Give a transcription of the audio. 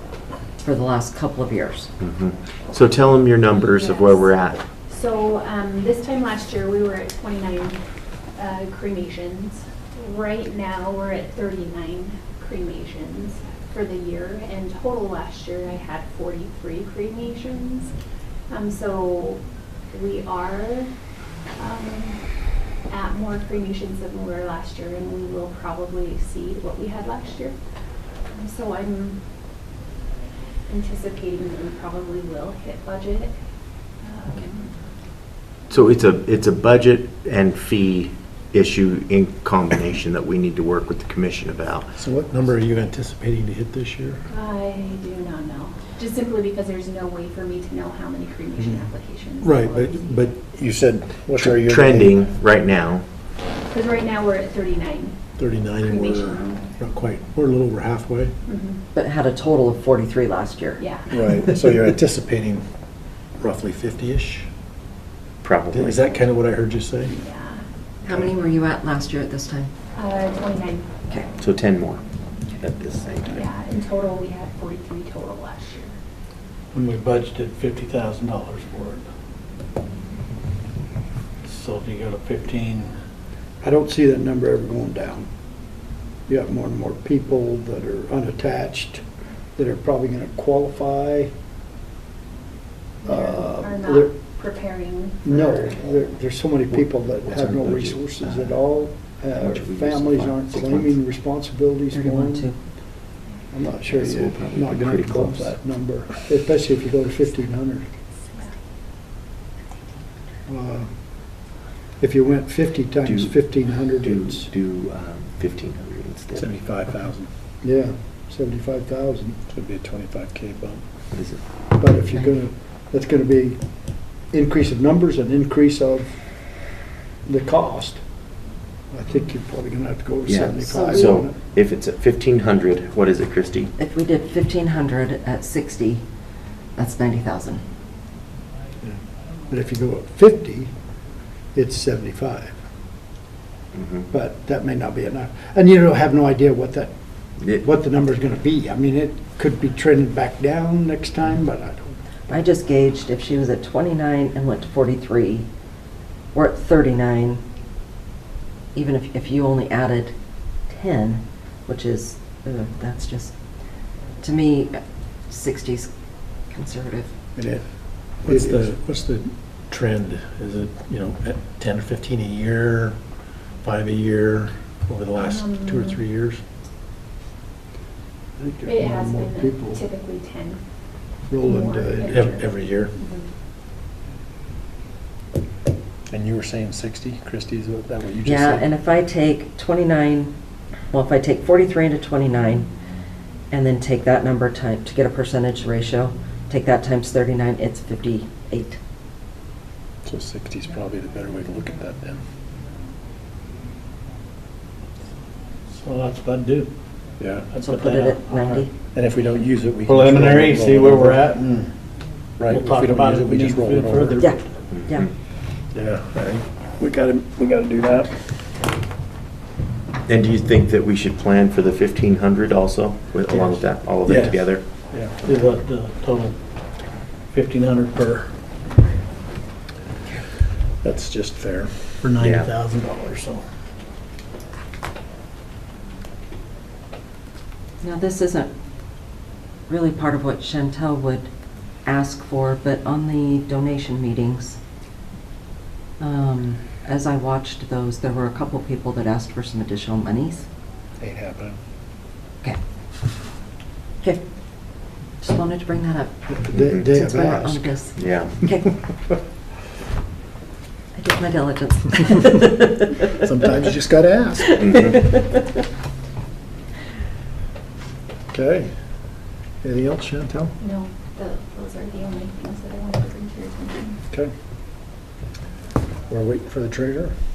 for the last couple of years. Mhm. So tell them your numbers of where we're at. So um, this time last year, we were at 29 uh, cremations. Right now, we're at 39 cremations for the year. And total last year, I had 43 cremations. Um, So we are um, at more cremations than we were last year, and we will probably exceed what we had last year. Um, So I'm anticipating that we probably will hit budget. Um, So it's a, it's a budget and fee issue in combination that we need to work with the commission about. So what number are you anticipating to hit this year? I do not know, just simply because there's no way for me to know how many cremation Mm-hmm. applications. Right, but, but you said, what's our year? Trending right now. Because right now, we're at 39. 39, and we're Cremation. not quite, we're a little over halfway. Mhm. But had a total of forty-three last year. Yeah. Right, so you're anticipating roughly 50-ish? Probably. Is that kind of what I heard you say? Yeah. How many were you at last year at this time? Uh, 29, Okay. So 10 more at this same time. yeah, in total, we had 43 total last year. when we budgeted fifty thousand dollars for it. So if you go to fifteen, I don't see that number ever going down. You have more and more people that are unattached, that are probably gonna qualify. Uh, Are there- not preparing. No, for- there, there's so many people that What's have our no budget? Uh, resources at all. How Uh, much we use Families for aren't six months? claiming responsibilities for Thirty-one, them. two. I'm not sure So you're we'll probably not be gonna pretty close close. that number, especially if you go to fifteen hundred. Uh, If you went fifty times Do- fifteen hundred, Do, it's. do um, 1,500 instead. 75,000, Yeah, seventy-five thousand, so it'd be a 25K bump. What is it? but if you're gonna, that's gonna be increase of numbers and increase of the cost. I think you're probably gonna have to go to Yeah, seventy-five. so if it's at 1,500, what is it, Christie? If we did fifteen hundred at sixty, that's ninety thousand. But if you go up fifty, it's seventy-five, Mhm. but that may not be enough. And you don't have no idea what that, It- what the number's gonna be. I mean, it could be trending back down next time, but I don't. I just gauged if she was at twenty-nine and went to forty-three, we're at thirty-nine. Even if, if you only added ten, which is, uh, that's just, to me, sixty's conservative. It is. What's It the, is. what's the trend? Is it, you know, at 10 or 15 a year, five a year, over the last two or Um, three years? I think It there's more has and more been people typically 10. roll more into every it. Ev- Every year? Mhm. And you were saying 60, Christie, is that what you Yeah, and if I take 29, well, if I take 43 into 29, and then take that number time, to get a percentage ratio, take that times 39, it's 58. So 60 is probably the better way to look at that then. so that's about due. Yeah. That's So what put it that- at 90. And if we don't use it, we. can just roll it- Preliminary, roll see it where over. Mm. we're at and Right, we'll if talk we about don't use it it, we if just we roll need it over. further. Yeah, mm-hmm. yeah. Yeah, I think we gotta, we gotta do that. And do you think that we should plan for the 1,500 also, with- along with that, all of that Yes. together? Yeah. do the, the total fifteen hundred per, That's just fair. for ninety thousand dollars, so. Now, this isn't really part of what Chantel would ask for, but on the donation meetings, um, as I watched those, there were a couple people that asked for some additional monies. Ain't happening. Okay. Okay. Just wanted to bring that up. They, they Since have we're on asked. this. Yeah. Okay. I did my diligence. Sometimes you just gotta ask. Okay. Anything else, Chantel? No, tho- those are the only things that I wanted to bring to your attention. Okay. We're waiting for the treasurer.